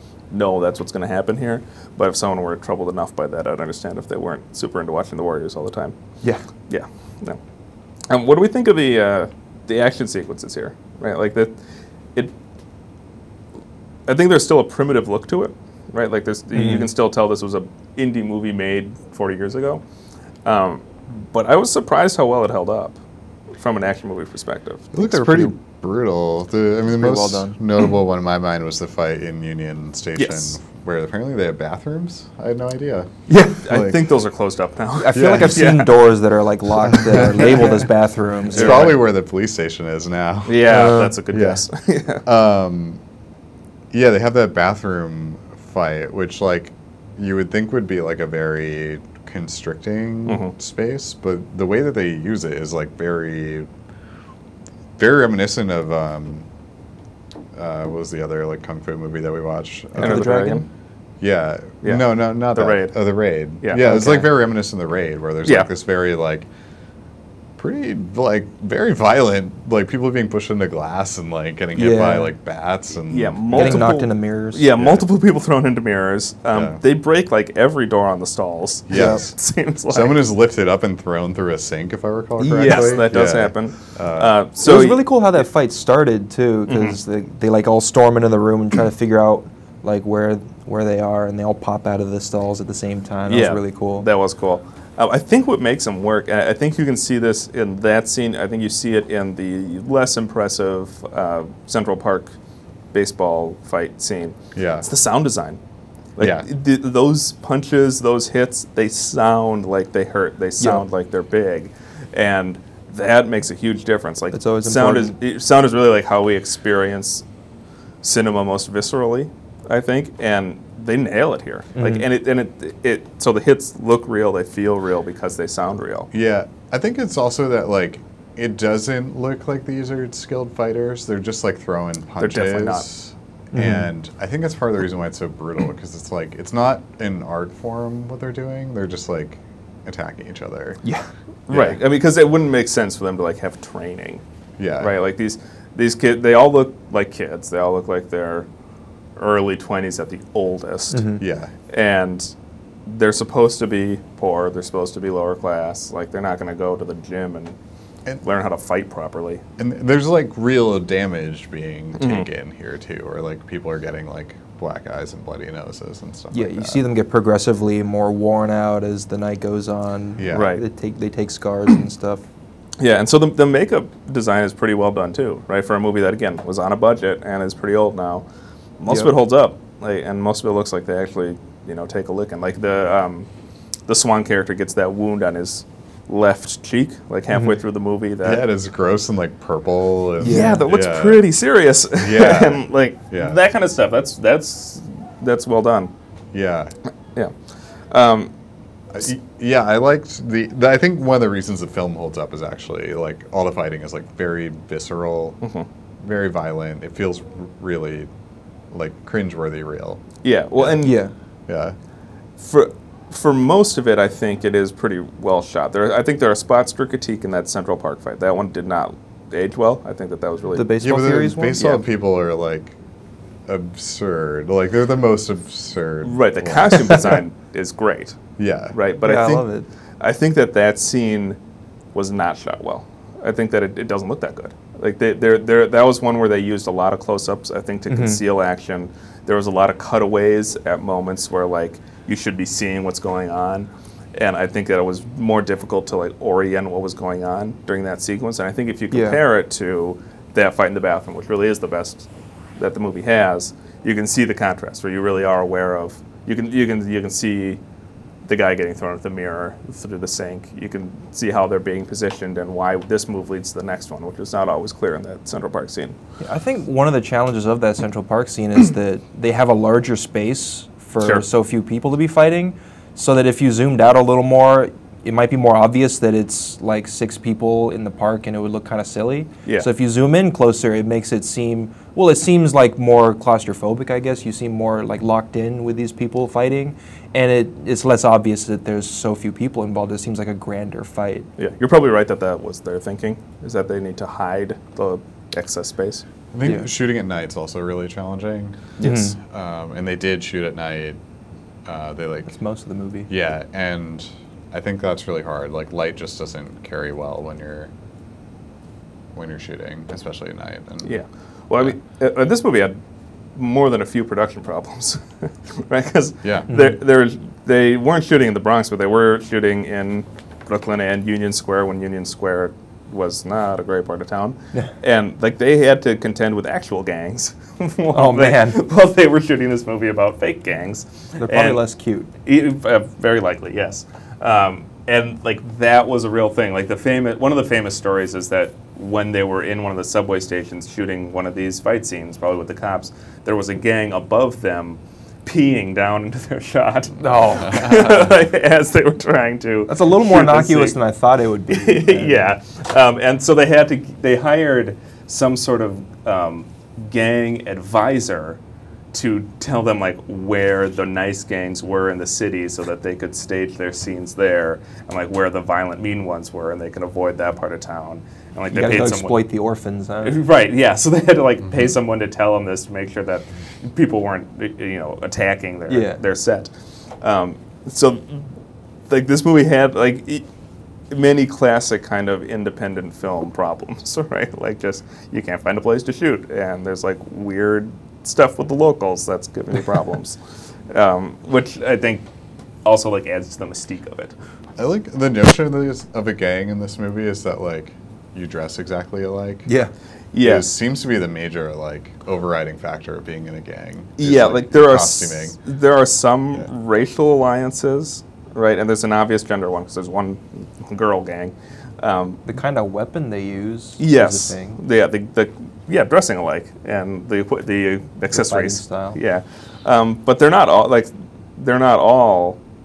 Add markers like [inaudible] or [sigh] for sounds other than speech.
know that's what's going to happen here. But if someone were troubled enough by that, I'd understand if they weren't super into watching the Warriors all the time. Yeah. Yeah. [laughs] No. Um, what do we think of the uh, the action sequences here? Right, like that. It. I think there's still a primitive look to it, right? Like there's, Mm-hmm. you can still tell this was a indie movie made 40 years ago. Um, but I was surprised how well it held up from an action movie perspective. It looks they were pretty, pretty- brutal. The, I mean, the pretty well most done. notable one in my mind was the fight in Union Station, Yes. where apparently they have bathrooms. I had no idea. Yeah. I Like- think those are closed up now. I feel [laughs] like I've seen doors that are like locked that are labeled as bathrooms. It's probably where the police station is now. Yeah, Uh, that's a good yeah. guess. [laughs] yeah. Um, yeah, they have that bathroom fight, which like you would think would be like a very constricting Mhm. space, but the way that they use it is like very, very reminiscent of um, uh, what was the other like kung fu movie that we watched? Uh, Enter the Dragon? Yeah. Yeah. No, no, not The that. Raid. Oh, the raid. Yeah. Yeah, it's like Okay. very reminiscent of the raid, where there's Yeah. like this very like, pretty like very violent, like people being pushed into glass and like getting hit Yeah. by like bats and Yeah, Getting multiple, knocked into mirrors. Yeah, multiple people thrown into mirrors. Um, Yeah. They break like every door on the stalls. Yes. it [laughs] seems like Someone is lifted up and thrown through a sink, if I recall correctly. yes, that does Yeah. happen. Uh, it so was really cool how that fight started too, because they, they like all storm into the room and try to figure out like where where they are, and they all pop out of the stalls at the same time. That was really cool. That was cool. Um, I think what makes them work, and I I think you can see this in that scene. I think you see it in the less impressive uh, Central Park baseball fight scene. Yeah. It's the sound design. Like Yeah. th- those punches, those hits, they sound like they hurt. They sound like they're big, and that makes a huge difference. Like It's always sound important. is sound is really like how we experience cinema most viscerally, I think, and they nail it here. Like, and it and it it so the hits look real, they feel real because they sound real. Yeah, I think it's also that like it doesn't look like these are skilled fighters. They're just like throwing punches. definitely not. Mm-hmm. And I think that's part of the reason why it's so brutal because it's like it's not an art form what they're doing. They're just like attacking each other. yeah. Right. I mean, because it wouldn't make sense for them to like have training, Yeah. right? Like these these kids, they all look like kids. They all look like they're early twenties at the oldest, Yeah. and they're supposed to be poor. They're supposed to be lower class. Like they're not going to go to the gym and. And- learn how to fight properly. And there's like real damage being Mm-hmm. taken here too, or like people are getting like black eyes and bloody noses and stuff. Yeah, like you that. see them get progressively more worn out as the night goes on. Yeah. Right. They take they take scars and stuff. Yeah, and so the, the makeup design is pretty well done too, right? For a movie that again was on a budget and is pretty old now, most of Yep. it holds up, like, and most of it looks like they actually you know take a lick. And like the um, the Swan character gets that wound on his left cheek, like halfway through the movie. That Mm-hmm. Yeah, it is gross and like purple. And, yeah, that looks yeah. pretty serious. [laughs] Yeah. and like Yeah. that kind of stuff. That's that's that's well done. Yeah. Yeah. Um, Uh, y- Yeah, I liked the, the. I think one of the reasons the film holds up is actually like all the fighting is like very visceral, Mm-hmm. very violent. It feels r- really like cringeworthy, real. yeah. Well, and Yeah. Yeah, for for most of it, I think it is pretty well shot. There, I think there are spots for critique in that Central Park fight. That one did not age well. I think that that was really The yeah. baseball But the theories one. baseball Yeah. people are like absurd. Like they're the most absurd. right. [laughs] The ones. costume design is great, [laughs] Yeah. right? But Yeah, I I think love it. I think that that scene was not shot well. I think that it, it doesn't look that good. Like they, they're, they're, that was one where they used a lot of close-ups. I think to conceal action. There was a lot of cutaways at moments where like you should be seeing what's going on, and I think that it was more difficult to like orient what was going on during that sequence. And I think if you Yeah. compare it to that fight in the bathroom, which really is the best that the movie has, you can see the contrast where you really are aware of. You can you can you can see the guy getting thrown at the mirror through the sink. You can see how they're being positioned and why this move leads to the next one, which is not always clear in that Central Park scene. I think one of the challenges of that Central Park scene is that they have a larger space for Sure. so few people to be fighting, so that if you zoomed out a little more, it might be more obvious that it's like six people in the park and it would look kind of silly. Yeah. So if you zoom in closer, it makes it seem well. It seems like more claustrophobic, I guess. You seem more like locked in with these people fighting, and it, it's less obvious that there's so few people involved. It seems like a grander fight. Yeah, you're probably right that that was their thinking, is that they need to hide the excess space. I think Yeah. shooting at night's also really challenging. Yes. Um, and they did shoot at night. Uh, they like That's most of the movie. yeah, and I think that's really hard. Like light just doesn't carry well when you're when you're shooting, especially at night. And Yeah. Well, I mean, uh, uh, this movie had more than a few production problems, [laughs] right? Because Yeah. they're, they're, they weren't shooting in the Bronx, but they were shooting in Brooklyn and Union Square when Union Square was not a great part of town. and like they had to contend with actual gangs. [laughs] while Oh, they- [laughs] man. While they were shooting this movie about fake gangs. They're probably And- less cute. E- uh, very likely, yes. Um, and like that was a real thing. Like the famous one of the famous stories is that when they were in one of the subway stations shooting one of these fight scenes, probably with the cops, there was a gang above them peeing down into their [laughs] shot Oh, [laughs] like, as they were trying to. that's a little more shoot the innocuous scene. than I thought [laughs] it would be. yeah, um, and so they had to. They hired some sort of um, gang advisor to tell them like where the nice gangs were in the city, so that they could stage their scenes there, and like where the violent, mean ones were, and they could avoid that part of town. And like You they gotta go paid someone. exploit the orphans. Huh? [laughs] Right. Yeah. So they had to like pay someone to tell them this to make sure that people weren't y- you know attacking their Yeah. their set. Um, so like this movie had like e- many classic kind of independent film problems, [laughs] right? Like just you can't find a place to shoot, and there's like weird stuff with the locals that's giving you problems, um, which I think also like adds to the mystique of it. I like the notion of, this, of a gang in this movie is that like you dress exactly alike. Yeah. Yeah. Yes. seems to be the major like overriding factor of being in a gang. is, yeah, like, there are costuming. s- there are some Yeah. racial alliances, right? And there's an obvious gender one because there's one girl gang. Um, The kind of weapon they use. Is yes, a thing. yeah, the, the yeah dressing alike and the equi- the accessories. style. Yeah, um, but they're not all like they're not all